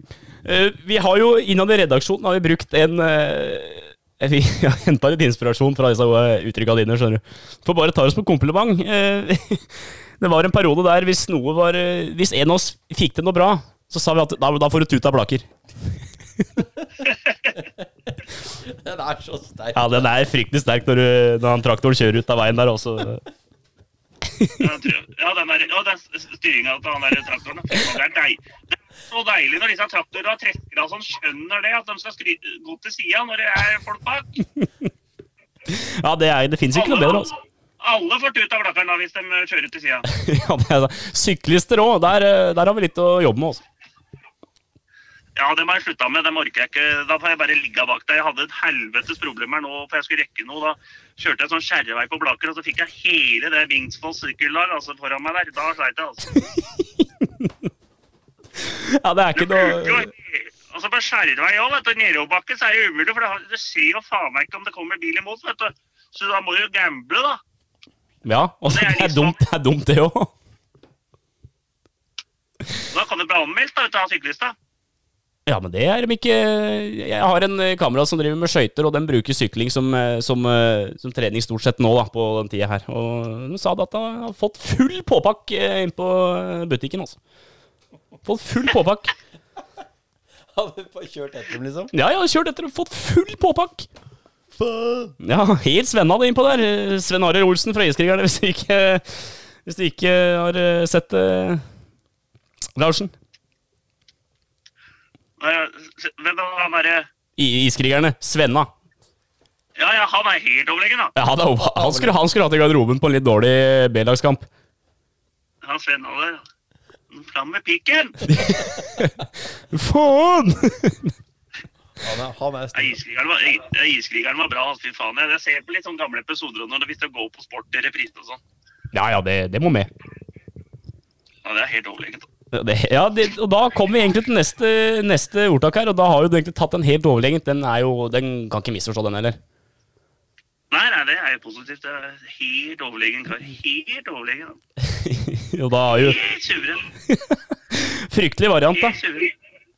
Eh, vi har jo innad i redaksjonen har vi brukt en Vi har henta litt inspirasjon fra disse uttrykka dine, skjønner du. For bare ta oss på kompliment. Eh, det var en periode der hvis noe var eh, Hvis en av oss fikk til noe bra, så sa vi at da, da får du tuta blaker. Den er så sterk. Ja, den er fryktelig sterk når, du, når han traktoren kjører ut av veien der også. Ja, tror- Ja, den er, ja, den styringa til han der traktoren. Det er, deil, det er så deilig når disse traktorene og trekkerne sånn, skjønner det, at de skal skry, gå til sida når det er folk bak. Ja, det, er- det fins ikke noe bedre, altså. Alle får tut av blakkeren da hvis de kjører til sida. Ja, det er. Syklister òg, der, eh, der har vi litt å jobbe med. Også. Ja, det må jeg slutta med. Det orker jeg ikke. Da får jeg bare ligge bak deg. Jeg hadde et helvetes problem her nå, for jeg skulle rekke noe. Da kjørte jeg sånn skjærevei på Blaker, og så fikk jeg hele det Vingsfoss sykkellag altså, foran meg der. Da sleit jeg, altså. Ja, det er ikke noe Altså på skjærevei òg, vet du. Nedoverbakke så er det umulig, for det, det ser jo faen meg ikke om det kommer bil imot, vet du. Så da må du jo gamble, da. Ja, og Det er liksom- dumt, det er dumt, det òg. Da kan du bli anmeldt da, vet du, av syklista. Ja, men det er de ikke Jeg har en kamera kamerat som driver med skøyter, og den bruker sykling som, eh, som, eh, som trening stort sett nå, da, på den tida her. Og de sa at han har fått full påpakk eh, inn på butikken, altså. Fått full påpakk. Hadde kjørt etter dem, liksom? Ja, har kjørt etter dem. fått full påpakk. Ja, helt Svenna det innpå der. Sven Arild Olsen fra Iskrigerne, hvis du ikke, hvis du ikke har eh, sett det. Larsen. Hvem er han derre Iskrigerne. Svenna. Ja, ja, han er helt overlegen, da. Ja, han, er- han, skulle, han skulle hatt i garderoben på en litt dårlig B-lagskamp. Han Svenna der. Fram med pikken! Faen! Han er, er. Iskrigeren var, Iskrigeren var bra. altså, Fy faen. Jeg, jeg ser på litt sånne gamle episoder når det, hvis det går på sport i reprise og sånn. Ja, ja, det, det må med. Ja, det er helt overlegent. Ja, Det, ja, det, og da kommer vi egentlig til neste, neste ordtak her, og da har du egentlig tatt den helt overlegent. Den jo, den kan ikke misforstå den heller. Nei, nei, det er jo positivt. Det er helt overlegen kar. Helt overlegen. jo, da er jo Helt suveren. fryktelig variant, da. Helt suveren.